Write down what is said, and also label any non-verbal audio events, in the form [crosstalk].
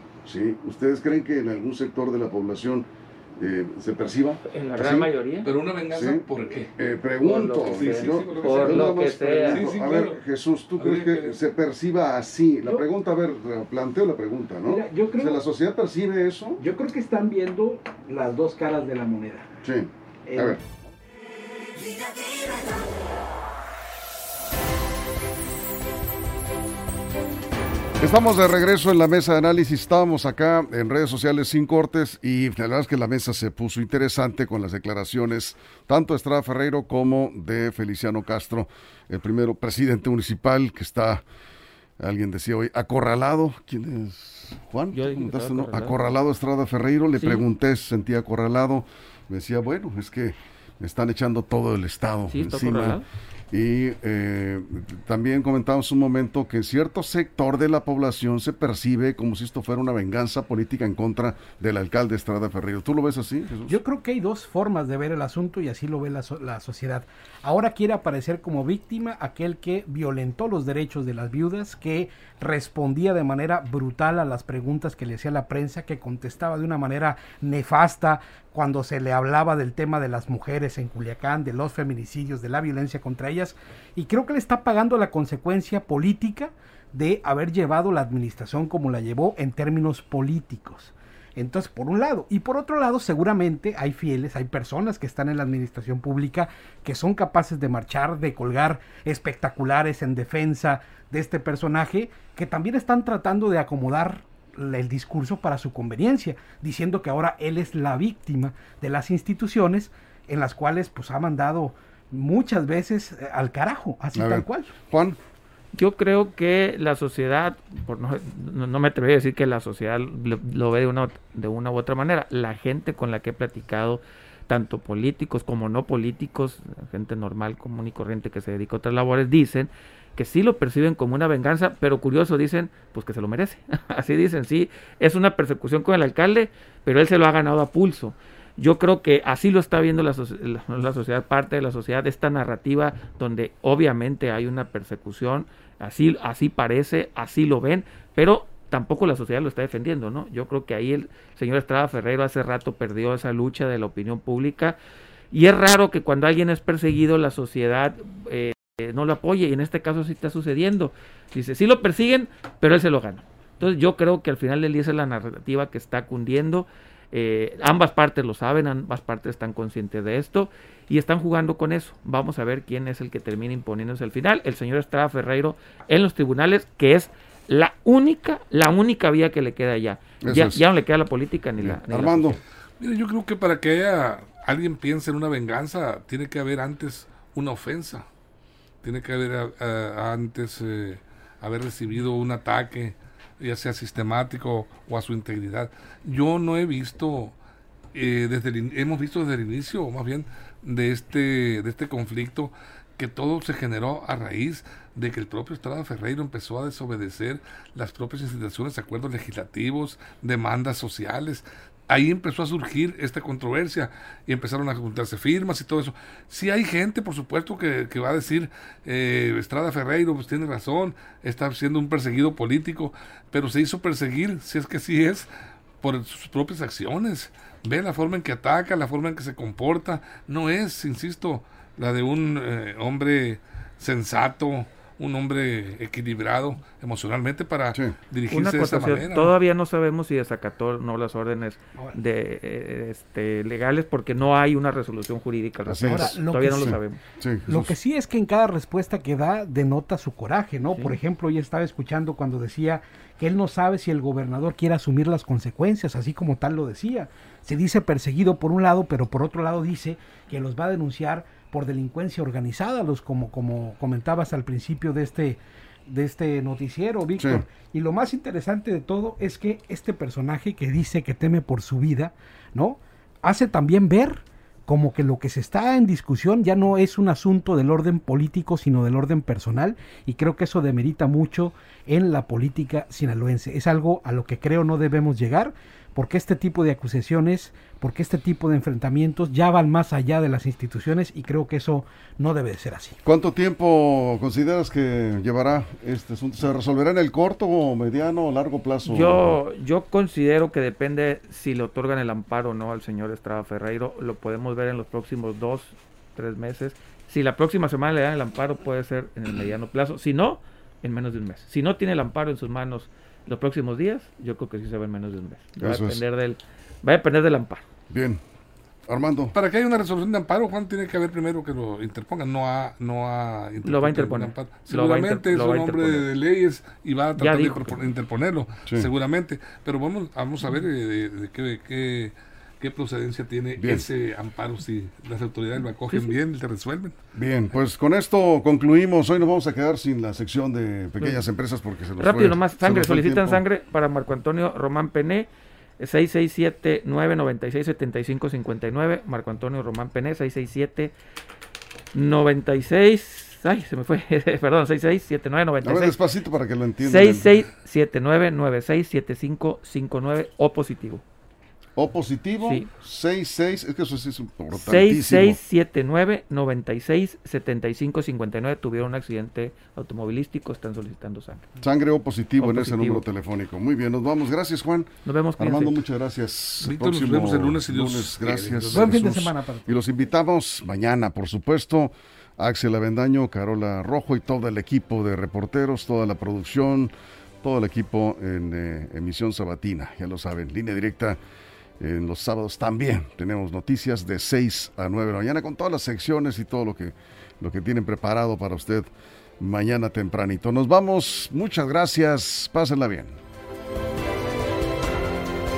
Sí. ¿Ustedes creen que en algún sector de la población eh, se perciba? En la ¿Sí? gran mayoría. Pero una venganza, Sí. ¿por qué? Eh, pregunto, Por lo que sea. yo Por nada lo que más sea. pregunto. Sí, sí, a ver, Jesús, ¿tú A crees ver, que que- se perciba así? La Yo- pregunta, a ver, planteo la pregunta, ¿no? Mira, yo creo- O sea, ¿La sociedad percibe eso? Yo creo que están viendo las dos caras de la moneda. Sí. Eh, A ver. Estamos de regreso en la mesa de análisis. Estábamos acá en redes sociales sin cortes y la verdad es que la mesa se puso interesante con las declaraciones tanto de Estrada Ferreiro como de Feliciano Castro, el primero presidente municipal que está, alguien decía hoy, acorralado. ¿Quién es? Juan, Yo ¿tú dije que comentaste, estaba no? acorralado. acorralado Estrada Ferreiro. Le Sí. pregunté se sentía acorralado. Me decía, bueno, es que me están echando todo el Estado Sí, encima. Y eh, también comentamos un momento que cierto sector de la población se percibe como si esto fuera una venganza política en contra del alcalde Estrada Ferreiro. ¿Tú lo ves así, Jesús? Yo creo que hay dos formas de ver el asunto y así lo ve la, la sociedad. Ahora quiere aparecer como víctima aquel que violentó los derechos de las viudas, que respondía de manera brutal a las preguntas que le hacía la prensa, que contestaba de una manera nefasta cuando se le hablaba del tema de las mujeres en Culiacán, de los feminicidios, de la violencia contra ellas. Y creo que le está pagando la consecuencia política de haber llevado la administración como la llevó en términos políticos. Entonces, por un lado. Y por otro lado, seguramente hay fieles, hay personas que están en la administración pública que son capaces de marchar, de colgar espectaculares en defensa de este personaje, que también están tratando de acomodar el discurso para su conveniencia, diciendo que ahora él es la víctima de las instituciones en las cuales pues ha mandado muchas veces eh, al carajo, así A tal ver. cual. Juan, Yo creo que la sociedad, por no, no, no me atrevería a decir que la sociedad lo, lo ve de una, de una u otra manera. La gente con la que he platicado, tanto políticos como no políticos, gente normal, común y corriente que se dedica a otras labores, dicen que sí lo perciben como una venganza, pero curioso dicen, pues que se lo merece. [laughs] Así dicen, sí, es una persecución con el alcalde, pero él se lo ha ganado a pulso. Yo creo que así lo está viendo la, la- sociedad, parte de la sociedad, esta narrativa donde obviamente hay una persecución, así, así parece, así lo ven, pero tampoco la sociedad lo está defendiendo, ¿no? Yo creo que ahí el señor Estrada Ferreiro hace rato perdió esa lucha de la opinión pública y es raro que cuando alguien es perseguido la sociedad eh, no lo apoye y en este caso sí está sucediendo. Dice, sí lo persiguen, pero él se lo gana. Entonces yo creo que al final del día es la narrativa que está cundiendo. Eh, ambas partes lo saben, ambas partes están conscientes de esto y están jugando con eso. Vamos a ver quién es el que termina imponiéndose al final. El señor Estrada Ferreiro en los tribunales, que es la única, la única vía que le queda ya. Ya, es. ya no le queda la política ni la... ni Armando. Mire, yo creo que para que haya, alguien piense en una venganza, tiene que haber antes una ofensa. Tiene que haber antes eh, haber recibido un ataque, ya sea sistemático o a su integridad. Yo no he visto, eh, desde el hemos visto desde el inicio, o más bien, de este, de este conflicto, que todo se generó a raíz de que el propio Estrada Ferreiro empezó a desobedecer las propias instituciones, acuerdos legislativos, demandas sociales. Ahí empezó a surgir esta controversia y empezaron a juntarse firmas y todo eso. Sí hay gente, por supuesto, que, que va a decir, eh, Estrada Ferreiro, pues tiene razón, está siendo un perseguido político, pero se hizo perseguir, si es que sí es, por sus propias acciones. Ve la forma en que ataca, la forma en que se comporta. No es, insisto, la de un eh, hombre sensato, un hombre equilibrado emocionalmente para Sí. dirigirse Una de esa manera. todavía no sabemos si desacató no las órdenes de eh, este, legales porque no hay una resolución jurídica. al respecto. Ahora, todavía que no lo sí. sabemos. Sí, Lo que sí es que en cada respuesta que da denota su coraje, ¿no? Por ejemplo, ya estaba escuchando cuando decía que él no sabe si el gobernador quiere asumir las consecuencias, así como tal lo decía. Se dice perseguido por un lado, pero por otro lado dice que los va a denunciar por delincuencia organizada, los como como comentabas al principio de este de este noticiero, Víctor. Sí. Y lo más interesante de todo es que este personaje que dice que teme por su vida, ¿no? Hace también ver como que lo que se está en discusión ya no es un asunto del orden político, sino del orden personal, y creo que eso demerita mucho en la política sinaloense. Es algo a lo que creo no debemos llegar, porque este tipo de acusaciones, porque este tipo de enfrentamientos ya van más allá de las instituciones y creo que eso no debe de ser así. ¿Cuánto tiempo consideras que llevará este asunto? ¿Se resolverá en el corto, mediano o largo plazo? Yo, yo considero que depende si le otorgan el amparo o no al señor Estrada Ferreiro. Lo podemos ver en los próximos dos, tres meses. Si la próxima semana le dan el amparo, puede ser en el mediano plazo. Si no, en menos de un mes. Si no tiene el amparo en sus manos los próximos días, yo creo que sí se va en menos de un mes. Va a depender del, va a depender del amparo. Bien. Armando. Para que haya una resolución de amparo, Juan tiene que haber primero que lo interpongan, no a, no a lo va a interponer. Seguramente es un hombre de leyes y va a tratar de interponerlo, seguramente. Pero vamos, vamos a ver eh, de, qué, qué, procedencia tiene ese amparo, si las autoridades lo acogen bien y te resuelven. Bien, pues con esto concluimos. Hoy nos vamos a quedar sin la sección de pequeñas empresas porque se nos Rápido nomás, sangre, solicitan sangre para Marco Antonio Román Pené 667-996-7559. Marco Antonio Román Pené, 667-96. Ay, se me fue. [laughs] Perdón, 667996. despacito para que lo entiendan. 6679967559 o positivo. O positivo, sí. 66, es que eso sí es importantísimo. 6679 96 75 59 tuvieron un accidente automovilístico, están solicitando sangre. Sangre O positivo en ese número telefónico. Muy bien, nos vamos. Gracias, Juan. Nos vemos. Armando, muchas gracias. Víctor, nos vemos el lunes y Dios. gracias. Buen fin de semana para Y los invitamos mañana, por supuesto. Axel Avendaño, Carola Rojo y todo el equipo de reporteros, toda la producción, todo el equipo en eh, emisión sabatina, ya lo saben, línea directa en los sábados también tenemos noticias de 6 a 9 de la mañana con todas las secciones y todo lo que, lo que tienen preparado para usted mañana tempranito. Nos vamos, muchas gracias, pásenla bien.